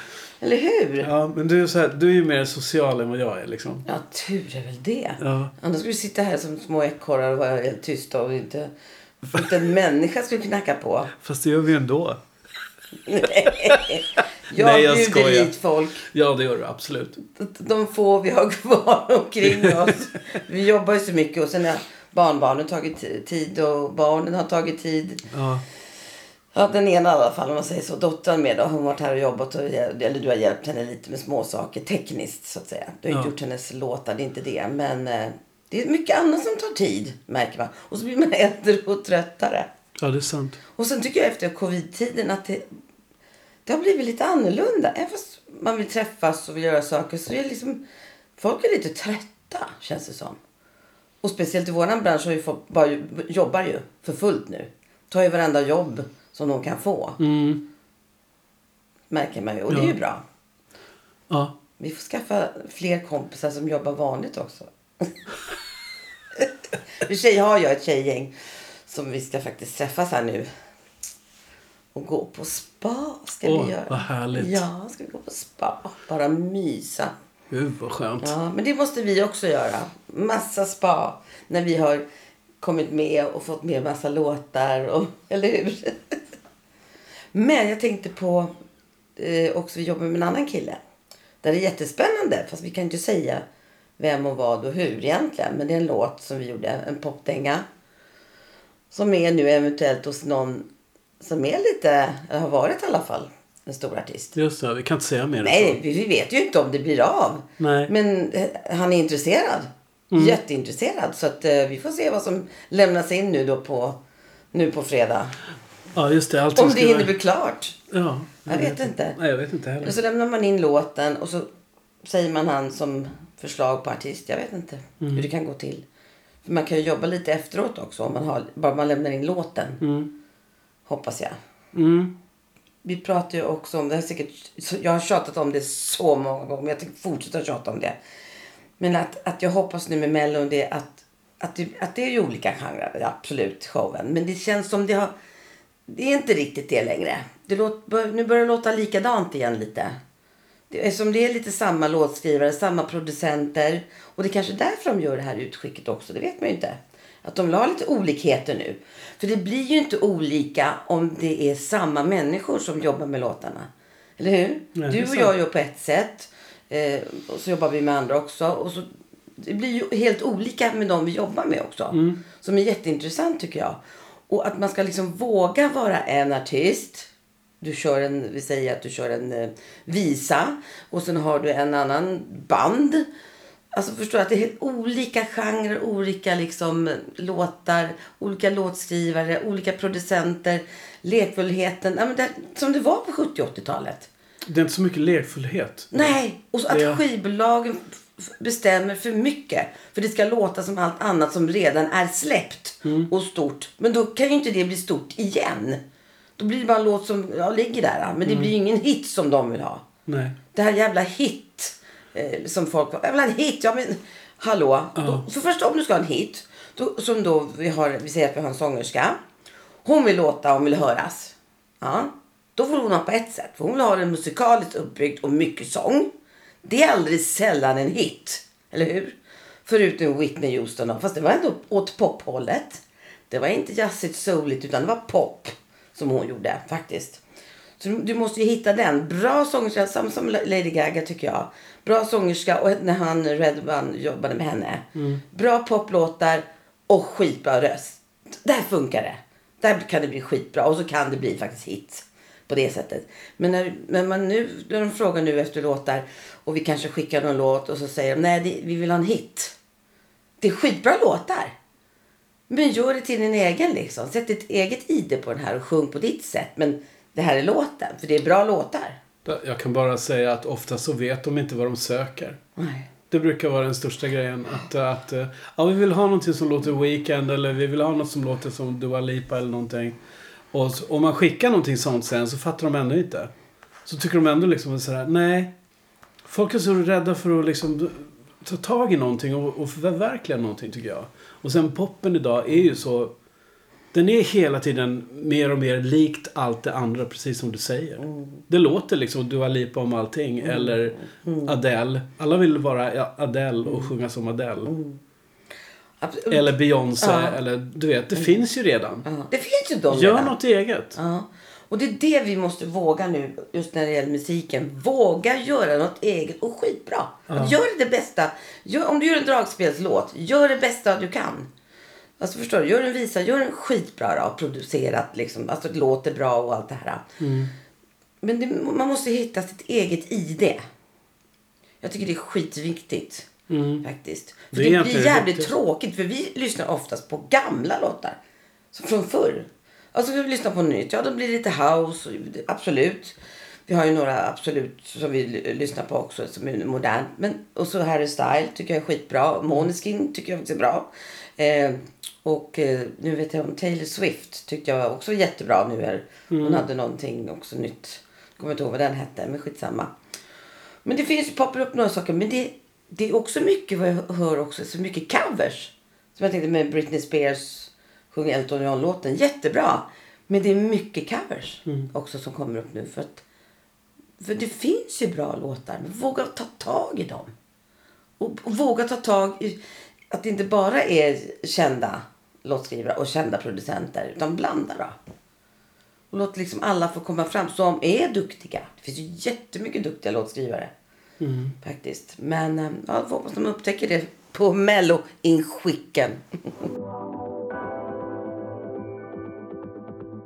Eller hur? Ja, men du är, så här, du är ju mer social än vad jag är liksom. Ja, tur är väl det. Ja. Annars skulle vi sitta här som små ekorrar och vara helt tysta och inte, inte en människa skulle knacka på. Fast det gör vi ändå. Jag Nej, jag bjuder skojar. hit folk. Ja, det gör du absolut. De få vi har kvar omkring oss. Vi jobbar ju så mycket och sen har barnbarnen tagit ti- tid och barnen har tagit tid. Ja. Ja, den ena i alla fall om man säger så. Dottern med då. Hon har varit här och jobbat. Och, eller du har hjälpt henne lite med småsaker tekniskt så att säga. Du har inte Ja. gjort hennes låtar, det är inte det. Men eh, det är mycket annat som tar tid märker man. Och så blir man äldre och tröttare. ja, det är sant. Och sen tycker jag efter covid-tiden att det, det har blivit lite annorlunda. Även fast man vill träffas och vill göra saker så är liksom, folk är lite trötta känns det som. Och speciellt i våran bransch har ju folk bara, jobbar ju för fullt nu. Tar ju varenda jobb som de kan få. Mm. Märker man ju. Och det är ju Ja. bra. Ja. Vi får skaffa fler kompisar som jobbar vanligt också. I och för sig har jag ett tjejgäng som vi ska faktiskt träffas här nu. Och gå på spa ska Åh, vi göra. vad härligt. Ja, ska vi gå på spa. Bara mysa. Gud vad skönt. Ja, men det måste vi också göra. Massa spa. När vi har kommit med och fått med massa låtar. Och, eller hur? Men jag tänkte på eh, också vi jobbar med en annan kille. Där det är jättespännande. Fast vi kan inte säga vem och vad och hur egentligen. Men det är en låt som vi gjorde. En popdänga. Som är nu eventuellt hos någon som är lite, eller har varit i alla fall, en stor artist. Just det, vi kan inte säga mer än Nej, så. vi vi vet ju inte om det blir av. Nej. Men eh, han är intresserad. Jätteintresserad. Så att eh, vi får se vad som lämnas in nu då på, nu på fredag. Ja, just det. Allting Om det hinner vara- bli klart. Ja. Jag vet inte. Nej, jag vet inte heller. Och så lämnar man in låten och så säger man han som förslag på artist. Jag vet inte hur det kan gå till. För man kan ju jobba lite efteråt också. Om man har, bara man lämnar in låten. Mm. Hoppas jag. Mm. Vi pratar ju också om, det här är säkert, jag har tjatat om det så många gånger men jag tänker fortsätta tjata om det. Men att, att jag hoppas nu med Mellon det att, att, det, att det är ju olika genrer, absolut, showen. Men det känns som det har, det är inte riktigt det längre. Det låt, nu börjar det låta likadant igen lite. Det är som det är lite samma låtskrivare, samma producenter. Och det är kanske därför de gör det här utskicket också, det vet man ju inte. Att de ha lite olikheter nu. För det blir ju inte olika om det är samma människor som jobbar med låtarna. Eller hur? Nej, du och jag gör på ett sätt. Eh, och så jobbar vi med andra också. Och så, det blir ju helt olika med de vi jobbar med också. Mm. Som är jätteintressant tycker jag. Och att man ska liksom våga vara en artist. Du kör en, vi säger att du kör en eh, visa. Och sen har du en annan band. Alltså förstår att det är helt olika genrer, olika liksom låtar, olika låtskrivare, olika producenter, lekfullheten. Ja, men det, som det var på 70 80-talet. Det är inte så mycket lekfullhet. Nej, och att Det- skivbolagen bestämmer för mycket. För det ska låta som allt annat som redan är släppt och stort. Men då kan ju inte det bli stort igen. Då blir det bara en låt som ja, ligger där. Men det blir ju ingen hit som de vill ha. Nej. Det här jävla hit eh, som folk Jag vill ha en hit. Ja men hallå. Då, för först om du ska ha en hit. Då, som då vi har, vi säger att vi har en sångerska. Hon vill låta, hon vill höras. Ja. Då får hon ha på ett sätt. För hon vill ha den musikaliskt uppbyggd och mycket sång. Det är aldrig sällan en hit. Eller hur? Förutom Whitney Houston. då. Fast det var ändå åt pophållet. Det var inte jazzigt souligt utan det var pop. Som hon gjorde faktiskt. Så du, måste ju hitta den. Bra sångerska, samma som Lady Gaga tycker jag. Bra sångerska och när han Red One jobbade med henne. Bra poplåtar och skitbra röst. Där funkar det. Där kan det bli skitbra och så kan det bli faktiskt hit. På det sättet. Men när, när man nu, när de frågar nu efter låtar och vi kanske skickar någon låt och så säger de nej det, vi vill ha en hit. Det är skitbra låtar. Men gör det till din egen liksom. Sätt ditt eget ID på den här och sjung på ditt sätt. Men det här är låten, för det är bra låtar. Jag kan bara säga att ofta så vet de inte vad de söker. Nej. Det brukar vara den största grejen. Att, att eh, ja, vi vill ha någonting som låter Weekend eller vi vill ha något som låter som Dua Lipa eller någonting. Och så, om man skickar någonting sånt sen så fattar de ändå inte. Så tycker de ändå liksom sådär, nej. Folk är så rädda för att liksom ta tag i någonting och, och förverkliga någonting tycker jag. Och sen poppen idag är ju så... Den är hela tiden mer och mer likt allt det andra, precis som du säger. Det låter liksom Dua Lipa om allting, eller Adele. Alla vill vara Adele och sjunga som Adele. Absolut. Eller Beyoncé, Ja. eller du vet, det finns ju redan. Ja. Det finns ju de Gör redan. något eget. Ja. Och det är det vi måste våga nu, just när det gäller musiken. Våga göra något eget och skitbra. Gör det bästa. Gör, om du gör en dragspelslåt, gör det bästa du kan. Alltså förstår du? Gör en visa, gör en skitbra då, producerat liksom. Alltså det låter bra och allt det här. Men det, man måste hitta sitt eget ID. Jag tycker det är skitviktigt. Faktiskt. För Det det, blir jävligt riktigt. tråkigt för vi lyssnar oftast på gamla låtar. Som från förr. Alltså vi lyssnar på nytt. Ja, då blir det lite house. Absolut. Vi har ju några absolut som vi lyssnar på också som är modernt. Men, och så Harry Style tycker jag är skitbra. Måneskin tycker jag också är bra. Eh, och eh, nu vet jag om Taylor Swift tyckte jag också var jättebra nu. Här. Hon hade någonting också nytt. Jag kommer inte ihåg vad den hette, men skitsamma. Men det finns poppar upp några saker. Men det, det är också mycket vad jag hör också. Så mycket covers. Som jag tänkte med Britney Spears sjung Elton John-låten. Jättebra. Men det är mycket covers också som kommer upp nu. För, att, för det finns ju bra låtar. Men våga ta tag i dem. Och, och våga ta tag i att det inte bara är kända låtskrivare och kända producenter. Utan blanda då. Och låt liksom alla få komma fram som är duktiga. Det finns ju jättemycket duktiga låtskrivare. Faktiskt. Men eh, ja, hoppas de upptäcker det på mello-inskicken.